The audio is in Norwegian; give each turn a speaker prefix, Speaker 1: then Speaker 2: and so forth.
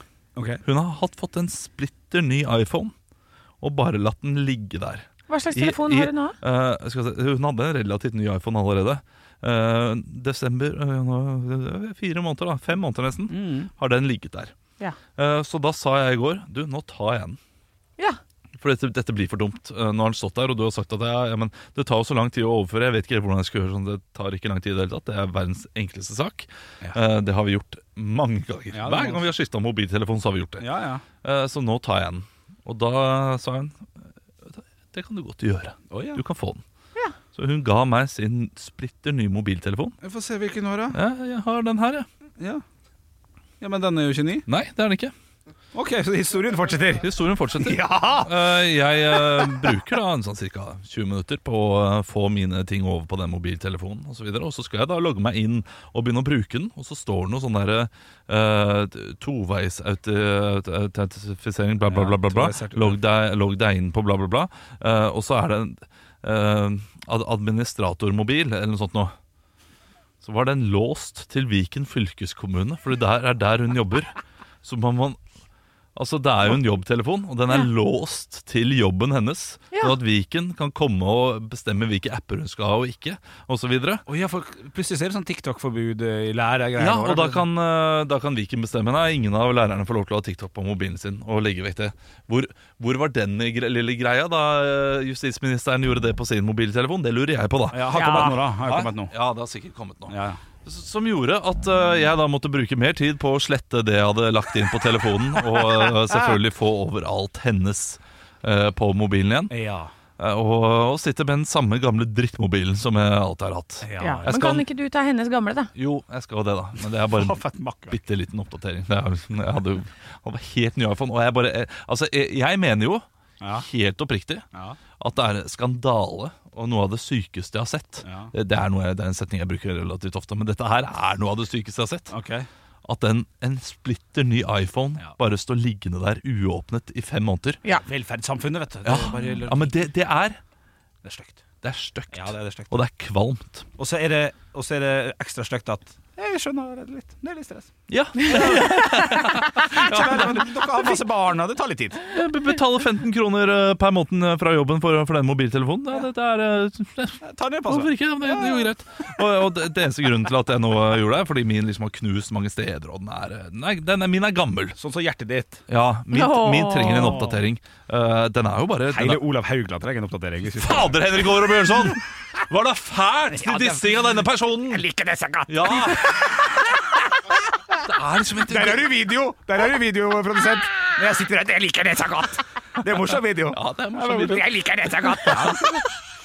Speaker 1: Ok.
Speaker 2: Hun har hatt fått en splitter ny iPhone og bare latt den ligge der.
Speaker 3: Hva slags
Speaker 2: I-
Speaker 3: telefon
Speaker 2: i-
Speaker 3: har du nå?
Speaker 2: Eh, skal jeg si, hun hadde en relativt ny iPhone allerede. Eh, desember eh, nå- eh, Fire måneder, da. Fem måneder nesten.
Speaker 1: Mm.
Speaker 2: Har den ligget der.
Speaker 3: Mm. Ja.
Speaker 2: Eh, så da sa jeg i går Du, nå tar jeg den.
Speaker 3: Ja.
Speaker 2: For dette, dette blir for dumt. Eh, nå har den stått der, og du har sagt at ja, ja, men det tar jo så lang tid å overføre. Jeg vet ikke helt hvordan jeg skal gjøre sånn. Det tar ikke lang tid i det hele tatt. Det er verdens enkleste sak. Eh, det har vi gjort mange ganger.
Speaker 1: Ja, det må-
Speaker 2: Hver gang vi har skifta mobiltelefon, så har vi gjort det.
Speaker 1: Ja, ja.
Speaker 2: Eh, Så nå tar jeg den. Og da sa hun Det kan du godt gjøre.
Speaker 1: Oi, ja.
Speaker 2: Du kan få den.
Speaker 3: Ja.
Speaker 2: Så hun ga meg sin splitter nye mobiltelefon.
Speaker 1: Jeg får se hvilken år, da.
Speaker 2: Ja, jeg har den her, jeg.
Speaker 1: Ja. ja, men den er jo ikke ny.
Speaker 2: Nei, det er den ikke.
Speaker 1: Ok, så historien fortsetter.
Speaker 2: Historien fortsetter.
Speaker 1: Ja!
Speaker 2: Eh, Jeg eh, bruker da en sånn ca. 20 minutter på å eh, få mine ting over på den mobiltelefonen osv. Og, så videre. og så skal jeg da logge meg inn og begynne å bruke den, og så står det noe sånn derre uh, toveisautentifisering, bla, bla, bla. bla, bla.
Speaker 1: Ja,
Speaker 2: Logg, deg, logg deg inn på bla, bla, bla. Eh, og så er det en eh, ad administratormobil eller noe sånt noe. Så var den låst til Viken fylkeskommune, for det er der hun jobber. Så man, man Altså, Det er jo en jobbtelefon, og den er låst til jobben hennes. Sånn at Viken kan komme og bestemme hvilke apper hun skal ha og ikke, osv.
Speaker 1: Å ja, for plutselig ser det sånn TikTok-forbud eh, i lærergreier.
Speaker 2: Ja, og da kan, eh, da kan Viken bestemme. Nei, ingen av lærerne får lov til å ha TikTok på mobilen sin. og legge vekk det. Hvor, hvor var den gre lille greia da eh, justisministeren gjorde det på sin mobiltelefon? Det lurer jeg på, da.
Speaker 1: ja, Har kommet nå, da. Har
Speaker 2: Hæ?
Speaker 1: kommet nå.
Speaker 2: Ja, det har sikkert kommet nå.
Speaker 1: Ja.
Speaker 2: S- Som gjorde at eh, jeg da måtte bruke mer tid på å slette det jeg hadde lagt inn på telefonen, og eh, selvfølgelig få overalt hennes eh, på mobilen igjen.
Speaker 1: Ja.
Speaker 2: Eh, og, og sitte med den samme gamle drittmobilen som jeg alltid har hatt.
Speaker 1: ja.
Speaker 3: Ja.
Speaker 2: Jeg
Speaker 3: Men
Speaker 2: skal-
Speaker 3: kan ikke du ta hennes gamle, da?
Speaker 2: Jo, jeg skal jo det, da. Men det er bare
Speaker 1: Faen,
Speaker 2: en
Speaker 1: for et makkverk.
Speaker 2: bitte liten oppdatering. Det er, jeg hadde jo hadde helt ny iPhone. Og jeg bare jeg, Altså, jeg, jeg mener jo,
Speaker 1: Ja.
Speaker 2: helt oppriktig,
Speaker 1: Ja.
Speaker 2: at det er skandale og noe av det sykeste jeg har sett.
Speaker 1: Ja.
Speaker 2: Det, det er noe jeg, det er en setning jeg bruker relativt ofte, men dette her er noe av det sykeste jeg har sett.
Speaker 1: Ok.
Speaker 2: At en, en splitter ny iPhone
Speaker 1: Ja.
Speaker 2: bare står liggende der uåpnet i fem måneder.
Speaker 1: Velferdssamfunnet, vet du. Det
Speaker 2: Ja,
Speaker 1: er bare-
Speaker 2: ja men det, det er
Speaker 1: det er stygt.
Speaker 2: Det er stygt.
Speaker 1: Ja, det er det er stygt.
Speaker 2: Og det er kvalmt.
Speaker 1: Og så er det, og så er det ekstra stygt at Jeg skjønner det litt. Det er litt stress.
Speaker 2: Ja,
Speaker 1: Dere har masse barn, og det tar litt tid.
Speaker 2: jeg be- betaler 15 kroner eh, per måned eh, fra jobben for, for den mobiltelefonen. Ja, dette er eh,
Speaker 1: Ta ned
Speaker 2: Hvorfor
Speaker 1: passordet.
Speaker 2: ikke? Det, det er jo greit. Og, og det, det eneste grunnen til at jeg nå eh, gjorde det, er fordi min liksom har knust mange steder, og den er, eh, den er, den er, min er gammel.
Speaker 1: Sånn som hjertet ditt.
Speaker 2: Ja, min,
Speaker 3: Åh.
Speaker 2: min trenger en oppdatering. Eh, den er jo bare den
Speaker 1: Hele
Speaker 2: er,
Speaker 1: Olav Haugland trenger en oppdatering. hvis vi skal-
Speaker 2: Fader, Henrik Over og Bjørnson! Var det fælt til dissing av denne personen?
Speaker 1: liker det så godt!
Speaker 2: Ja! Det er liksom et
Speaker 1: Der er du video! Der er du videoprodusent. Men jeg sitter her, jeg liker det så godt! Det er morsom video.
Speaker 2: Ja, det er morsom video.
Speaker 1: Jeg liker det så godt!